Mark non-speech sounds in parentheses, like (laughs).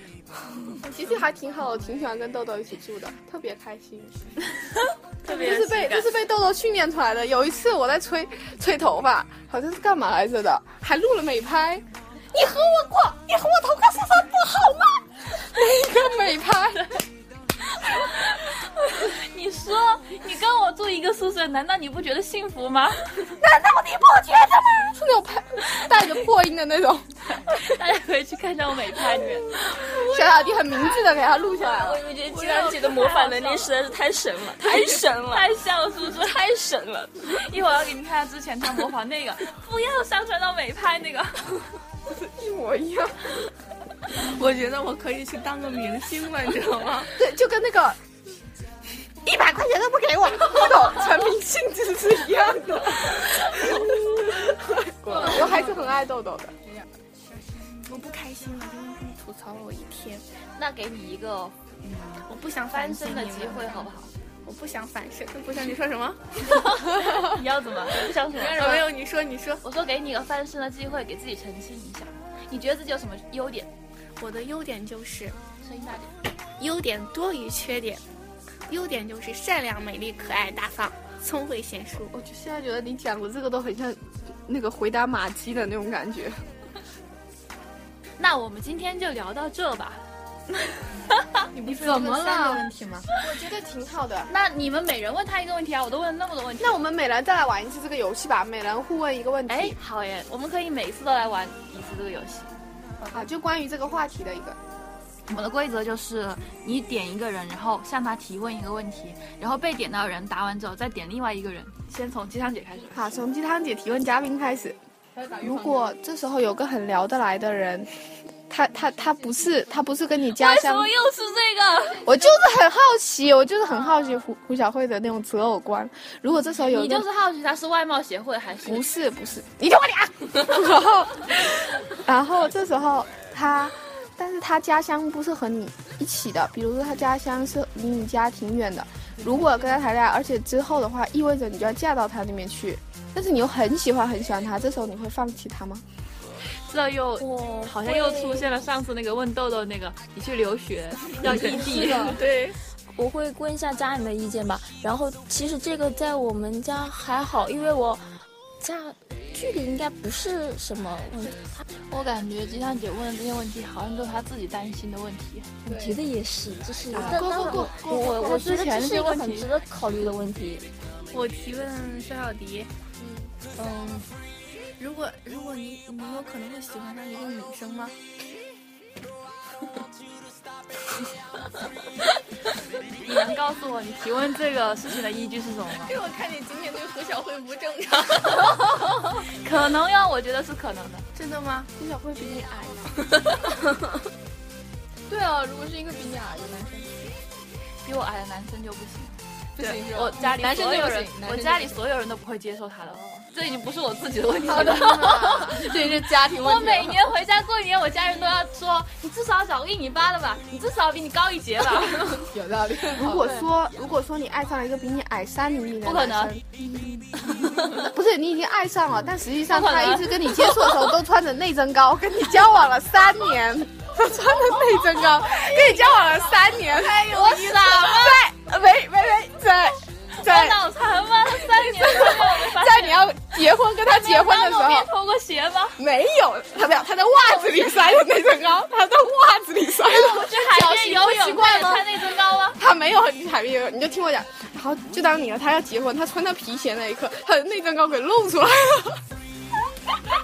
其实还挺好，我挺喜欢跟豆豆一起住的，特别开 (laughs) 心。特这别是被这是被豆豆训练出来的。有一次我在吹吹头发，好像是干嘛来着的，还录了美拍。你和我过，你和我头发上上不好吗？那个美拍，你说你跟我住一个宿舍，难道你不觉得幸福吗？是那种拍带着破音的那种。大家可以去看一下我美拍里面。小小弟很明智的给他录下来了。我觉得金兰姐的模仿能力实在是太神了，太神了， (laughs) 太笑是不是？太神了！一会儿要给你看之前他模仿那个，不要上传到美拍那个。一模一样，我觉得我可以去当个明星了，你知道吗？对，就跟那个一百块钱都不给我那种产品性质是一样 (laughs) 的。我还是很爱豆豆的。我不开心了，因为你吐槽了我一天，那给你一个我不想翻反省身的机会，好不不好？好？我不想反 (laughs) 省，不想你说什么？哦你要怎么？我不啊想什么？有没有？你说，你说，我说给你一个翻身的机会，给自己澄清一下。你觉得自己有什么优点？我的优点就是声音大点。优点多于缺点，优点就是善良、美丽、可爱、大方、聪慧贤淑。我就现在觉得你讲的这个都很像那个回答马基的那种感觉。那我们今天就聊到这吧。你不是怎么问三个了问题吗？我觉得挺好的。那你们每人问他一个问题啊，我都问了那么多问题。那我们每人再来玩一次这个游戏吧，每人互问一个问题。哎，好耶，我们可以每一次都来玩一次这个游戏。啊，就关于这个话题的一个。我的规则就是，你点一个人，然后向他提问一个问题，然后被点到的人答完之后再点另外一个人。先从鸡汤姐开始。好，从鸡汤姐提问嘉宾开始。如果这时候有个很聊得来的人，他他他不是他不是跟你家乡，又是这个？我就是很好奇，我就是很好奇胡胡小慧的那种择偶观。如果这时候有一你个就是好奇他是外貌协会还是不是不是，你听我讲。然后， (laughs) 然后这时候他，但是他家乡不是和你一起的，比如说他家乡是离你家挺远的。如果跟他谈恋爱，而且之后的话，意味着你就要嫁到他那边去。但是你又很喜欢很喜欢他，这时候你会放弃他吗？这又好像又出现了上次那个问豆豆那个，你去留学要异地，对，我会问一下家人的意见吧。然后其实这个在我们家还好，因为我家距离应该不是什么问题。我感觉鸡汤姐问的这些问题，好像都是她自己担心的问题。我觉得也是，就是啊但过当过然过我我我我觉之得前这是一这个问很题值，得考虑的问题。我提问肖小迪，嗯，如果如果你你有可能会喜欢上一个女生吗？你能告诉我你提问这个事情的依据是什么吗？我看你今天对胡小慧不正常。 (laughs) 可能哟，我觉得是可能的。真的吗？小慧比你矮吗？对啊，如果是一个比你矮的男生，比我矮的男生就不行，不行是吧？我家里男生所就有不人行，，男我生就不行哦家里所有人都不会接受他了。这已经不是我自己的问题好的 (laughs) 了。，这是家庭问我题。每年回家过年，我家人都要说：“你至少找个一米八的吧，你至少比你高一截 (laughs) 吧。有道理。如果说如果说你爱上了一个比你矮三厘米的不可男生， (laughs) 不是你已经爱上了，但实际上不可他能一直跟你接触的时候都穿着内增 (laughs) 高，跟你交往了三年，都穿着内增高，跟你交往了三年，哎我对，傻吗？喂喂喂，在我在脑残吗？他三年都没有被发现在你要结婚跟他结婚的时我没有候，脱过鞋吗？没有，他没有，他在袜子里摔的那增高，他在袜子里摔的。哎去海边游 (laughs) 泳，他也穿内增高吗？他没有你海边游泳，你就听我讲。然后就当你和他要结婚，他穿他皮鞋那一刻，他的内增高给露出来了。